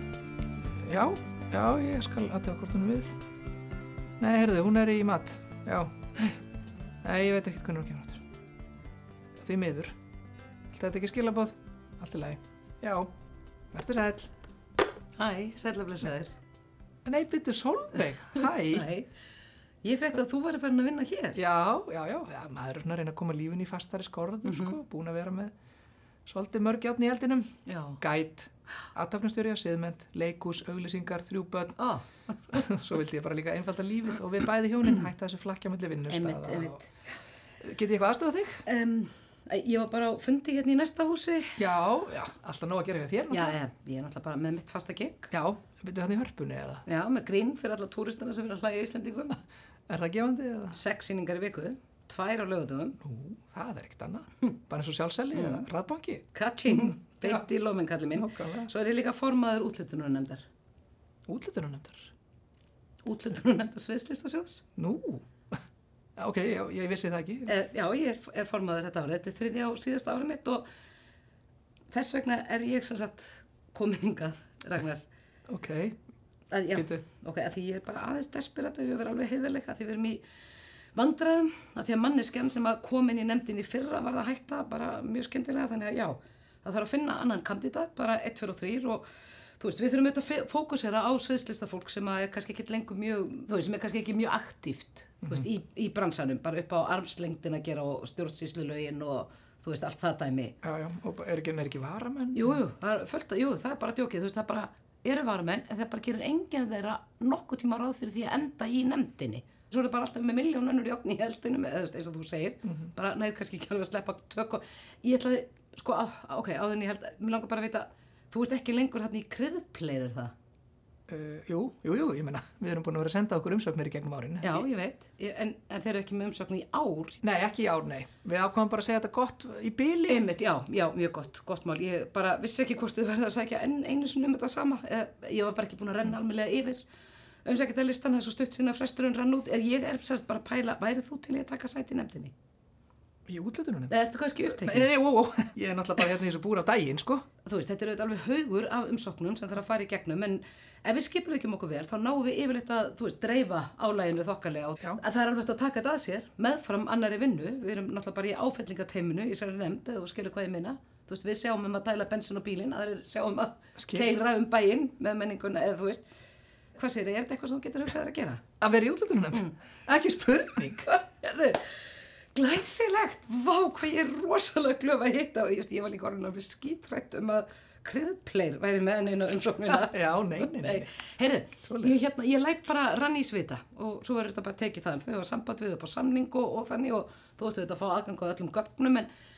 já, já, ég skal aðtöða hvort hún er við nei, heyrðu, hún er í mat já, nei, ég veit ekki hvernig hún kemur áttur því miður Ætli þetta ekki skilabóð? Allt í lagi. Já, verður sæl. Hæ, sælaflesaðir. Nei, byttu Solveig. Hæ. Hæ. Ég frétti að þú væri farin að vinna hér. Já, já, já, já, maður er svona að reyna að koma lífin í fastari skorður, sko, búin að vera með svolítið mörg játn í eldinum. Já. Gæt, aðtapnastjóri á siðmend, leikús, auglýsingar, þrjú börn, Ó, svo vildi ég bara líka einfalda lífið og við bæði hjónin hætta þessu flakkja milli vinnustaða. Einmitt, einmitt. og- Get ég eitthvað aðstofa þig? Um, ég var bara á fundi hérna í næsta húsi. Já, já, alltaf nóg að gera hjá þér. Já, náttúrulega. ég, ég er náttúrulega bara með mitt fasta gig. Já, byrjuðu hann í hörpunni eða? Já, með grín fyrir alla túristina sem er að hlæja Íslandingum. Er það gefandi eða? Sex síningar í viku, tvær á lögutum. Nú, það er ekkert annað. Hm. Bara eins og sjálfsæli Mm. eða raðbanki. Kaching, beitt í lóminn kalli minn. Nákvæmlega. Svo er ég líka formaður útlutununemndar. Útlutunanemndar. Útlutununemndar sviðslistasjóðs. Nú, ok, já, ég vissi það ekki. Eh, Já, ég er, er formaður þetta árið, þetta er þriðja og síðasta árið mitt og þess vegna er ég sem sagt komin hingað, Ragnar. Ok, Að, já, Bíddu. ok, að því ég er bara aðeins desperat að við verðum alveg heiðarleika, að því við erum í vandræðum, að því að manneskjan sem að komin í nefndin í fyrra var það hætta bara mjög skemmtilega, þannig að já, það þarf að finna annan kandidat, bara 1, 2 og 3 og þú veist, við þurfum auðvitað að fe- fókusera á sviðslista fólk sem að er kannski ekki lengur mjög, þú veist, sem er kannski ekki mjög aktíft, þú veist, í, í bransanum, bara upp á armslengdin að gera og stjórnsýslu lögin og þú veist, allt það dæmi. já, já, og ba- er ekki, er ekki varamenn? Jú, jú, það er, fullt, að- jú, það er bara djókið, þú veist, það er bara eru varumenn en það bara gerir enginn þeirra nokkuð tíma ráð fyrir því að enda í nefndinni. Svo er það bara alltaf með miljón önnur játn í heldinu, með, eða, þú veist, eins og þú segir, bara nær kannski ekki alveg að sleppa tök og ég ætlaði, sko, á, ok, áður en ég held, mér langar bara að vita, þú ert ekki lengur hérna í kriðpleir, er það? Uh, jú, jú, jú, ég menna, við erum búin að vera að senda okkur umsöknir í gegnum árin. Já, ég veit, ég, en, en þeir eru ekki með umsökn í ár. Nei, ekki í ár, nei. Við ákvæmum bara að segja þetta gott í byli. Einmitt, já, já, mjög gott, gott mál, ég bara vissi ekki hvort þið verða að sækja enn einu sinni um þetta sama, Eh, ég var bara ekki búin að renna almennlega yfir umsækjata listan þessu stutt sinna fresturinn rann út, Eh, ég er sérst bara að pæla, væri þú til í að taka sæti í nefndinni? Í útlutunum. Eða ertu kannski Nei, upptekið? nei, ó, ó, ég er náttúrulega bara hérna í þessu búr á daginn, sko. Þú veist, þetta er auðvitað alveg haugur af umsóknum sem þarf að fara í gegnum, en ef við skipur ekki um okkur vel, þá náum við yfirleitt að, þú veist, dreifa álæginu þokkalega og Já. að það er alveg hægt að taka þetta að sér meðfram annari vinnu, við erum náttúrulega bara í áfellingateiminu, ég sér nefnd, eða þú skilur hvað ég minna, þú veist, við sjáum um að dæla bensin á bílinn, aðrir sjáum um að Skil. keira um bæinn með menninguna, eða þú veist, hvað sér, er þetta eitthvað sem þú getur hugsað þér að gera? Að vera í útlutunum. Ekki spurning. Herðu, glæsilegt, vá hvað ég er rosalega glöf að hitta og just, ég var líka orðin alveg skítrætt um að kriðpleir væri með henni inn á umsóknina. Já, nei, nei, nei. nei. Heyrðu, Svoleiðis. ég, hérna, ég læt bara rann í svita og svo verður þetta bara tekið það en þau hafa samband við upp á samning og, og þannig og þú ættu þetta að fá aðgang á öllum gögnum en